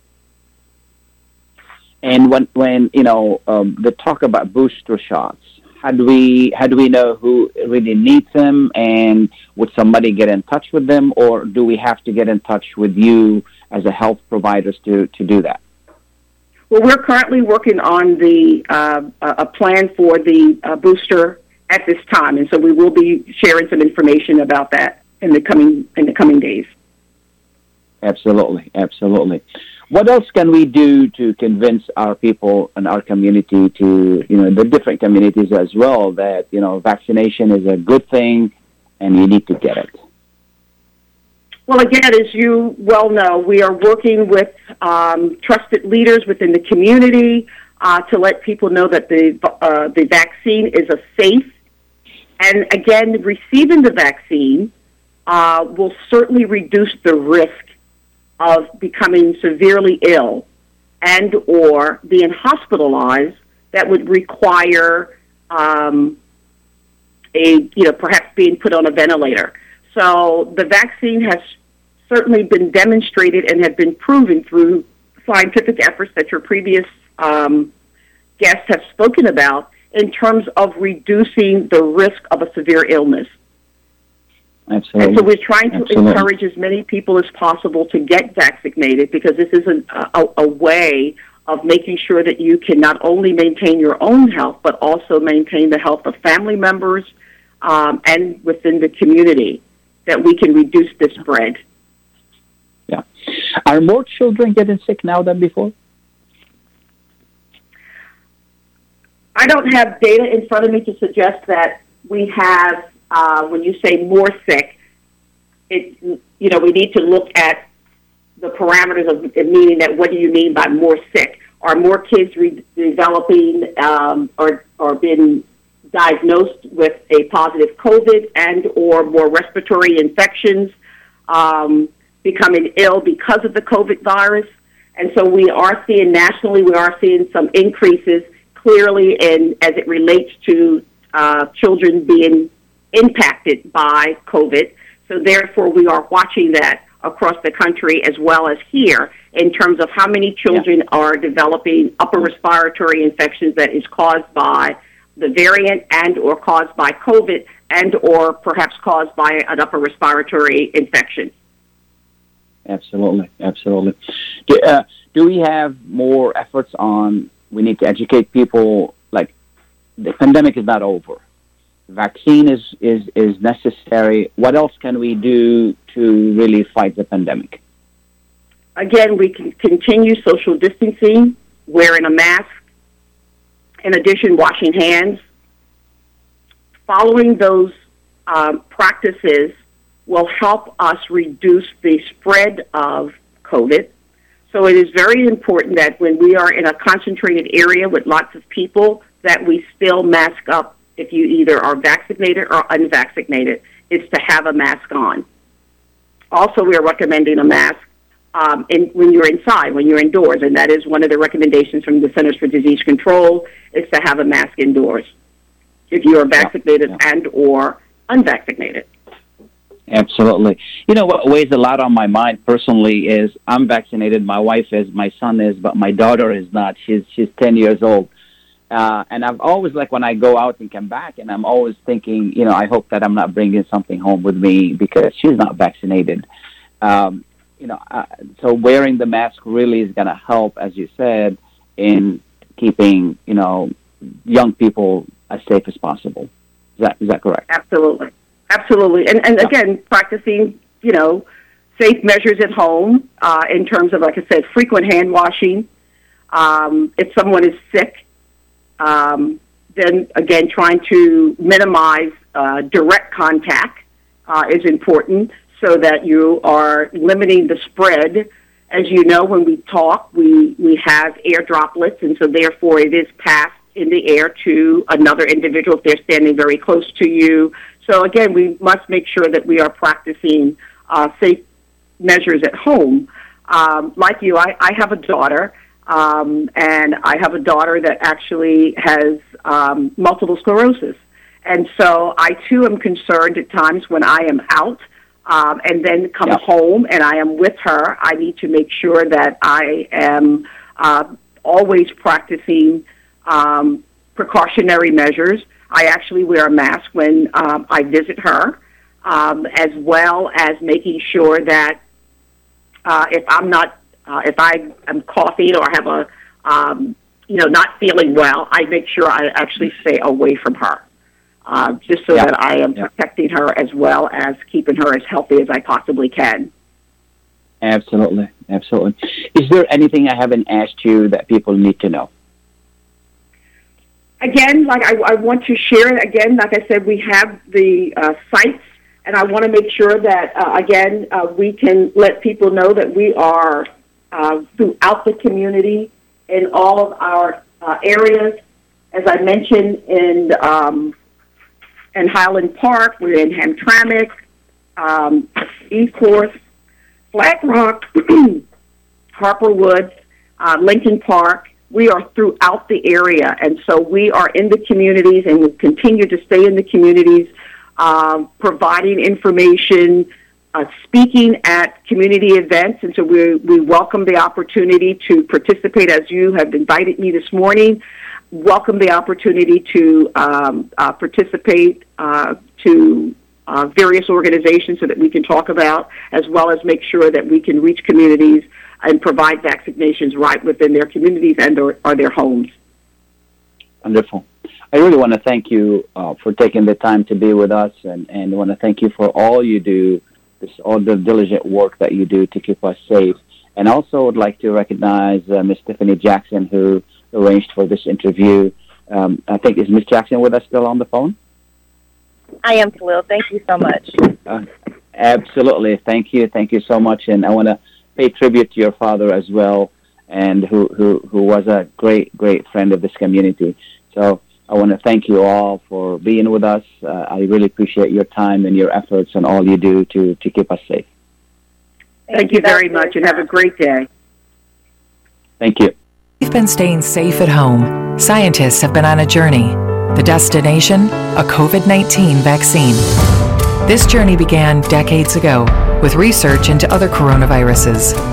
And when when you know um, the talk about booster shots, how do we how do we know who really needs them, and would somebody get in touch with them, or do we have to get in touch with you as a health providers to to do that? Well, we're currently working on the uh, a a plan for the uh, booster at this time, and so we will be sharing some information about that in the coming in the coming days. Absolutely, absolutely. What else can we do to convince our people and our community to, you know, the different communities as well that, you know, vaccination is a good thing and you need to get it? Well, again, as you well know, we are working with um, trusted leaders within the community uh, to let people know that the uh, the vaccine is a safe. And again, receiving the vaccine uh, will certainly reduce the risk of becoming severely ill and or being hospitalized that would require um, a you know perhaps being put on a ventilator. So the vaccine has certainly been demonstrated and have been proven through scientific efforts that your previous um, guests have spoken about in terms of reducing the risk of a severe illness. Absolutely. And so we're trying to Absolutely. encourage as many people as possible to get vaccinated because this is a, a, a way of making sure that you can not only maintain your own health, but also maintain the health of family members um, and within the community, that we can reduce the spread. Yeah. Are more children getting sick now than before? I don't have data in front of me to suggest that we have, uh, when you say more sick, it, you know, we need to look at the parameters of meaning that what do you mean by more sick? Are more kids re- developing um, or, or being diagnosed with a positive COVID and or more respiratory infections, um, becoming ill because of the COVID virus? And so we are seeing nationally, we are seeing some increases clearly in as it relates to uh, children being impacted by COVID. So therefore, we are watching that across the country as well as here in terms of how many children yeah. are developing upper respiratory infections that is caused by the variant and or caused by COVID and or perhaps caused by an upper respiratory infection. Absolutely, absolutely. Do, uh, do we have more efforts on? We need to educate people. Like the pandemic is not over. Vaccine is is is necessary. What else can we do to really fight the pandemic? Again, we can continue social distancing, wearing a mask. In addition, washing hands. Following those um, practices will help us reduce the spread of COVID. So it is very important that when we are in a concentrated area with lots of people, that we still mask up if you either are vaccinated or unvaccinated, is to have a mask on. Also, we are recommending a mask um, in, when you're inside, when you're indoors, and that is one of the recommendations from the Centers for Disease Control is to have a mask indoors if you are vaccinated yeah. and or unvaccinated. Absolutely. You know what weighs a lot on my mind personally is I'm vaccinated, my wife is, my son is, but my daughter is not. She's she's 10 years old. Uh, and I've always like when I go out and come back, and I'm always thinking, you know, I hope that I'm not bringing something home with me because she's not vaccinated. Um, you know, uh, so wearing the mask really is going to help, as you said, in keeping you know young people as safe as possible. Is that is that correct? Absolutely, absolutely, and and again, practicing you know safe measures at home uh, in terms of, like I said, frequent hand washing. Um, if someone is sick, um, then again, trying to minimize uh, direct contact uh, is important so that you are limiting the spread. As you know, when we talk, we, we have air droplets, and so therefore it is passed in the air to another individual if they're standing very close to you. So again, we must make sure that we are practicing uh, safe measures at home. Um, like you, I, I have a daughter, um, and I have a daughter that actually has um, multiple sclerosis. And so I too am concerned at times when I am out um, and then come yep. home and I am with her. I need to make sure that I am uh, always practicing um, precautionary measures. I actually wear a mask when um, I visit her, um, as well as making sure that uh, if I'm not uh, if I am coughing or have a, um, you know, not feeling well, I make sure I actually stay away from her, uh, just so yeah. that I am yeah. protecting her as well as keeping her as healthy as I possibly can. Absolutely, absolutely. Is there anything I haven't asked you that people need to know? Again, like I, I want to share it again. Like I said, we have the uh, sites and I want to make sure that uh, again uh, we can let people know that we are uh, throughout the community in all of our uh, areas. As I mentioned in um, in Highland Park, we're in Hamtramck, um, Eastport, Flat Rock, Harper Woods, uh, Lincoln Park. We are throughout the area, and so we are in the communities, and we continue to stay in the communities, uh, providing information, uh, speaking at community events, and so we, we welcome the opportunity to participate as you have invited me this morning. Welcome the opportunity to um, uh, participate uh, to uh, various organizations so that we can talk about, as well as make sure that we can reach communities and provide vaccinations right within their communities and or, or their homes. Wonderful. I really want to thank you uh, for taking the time to be with us, and, and want to thank you for all you do this, all the diligent work that you do to keep us safe. And also would like to recognize uh, Ms. Tiffany Jackson, who arranged for this interview. Um, I think, is Ms. Jackson with us still on the phone? I am, Khalil. Thank you so much. Uh, absolutely. Thank you. Thank you so much. And I want to pay tribute to your father as well, and who, who, who was a great, great friend of this community. So I want to thank you all for being with us. Uh, I really appreciate your time and your efforts and all you do to, to keep us safe. Thank, thank you very much and have a great day. Thank you. We've been staying safe at home. Scientists have been on a journey. The destination? A COVID 19 vaccine. This journey began decades ago with research into other coronaviruses.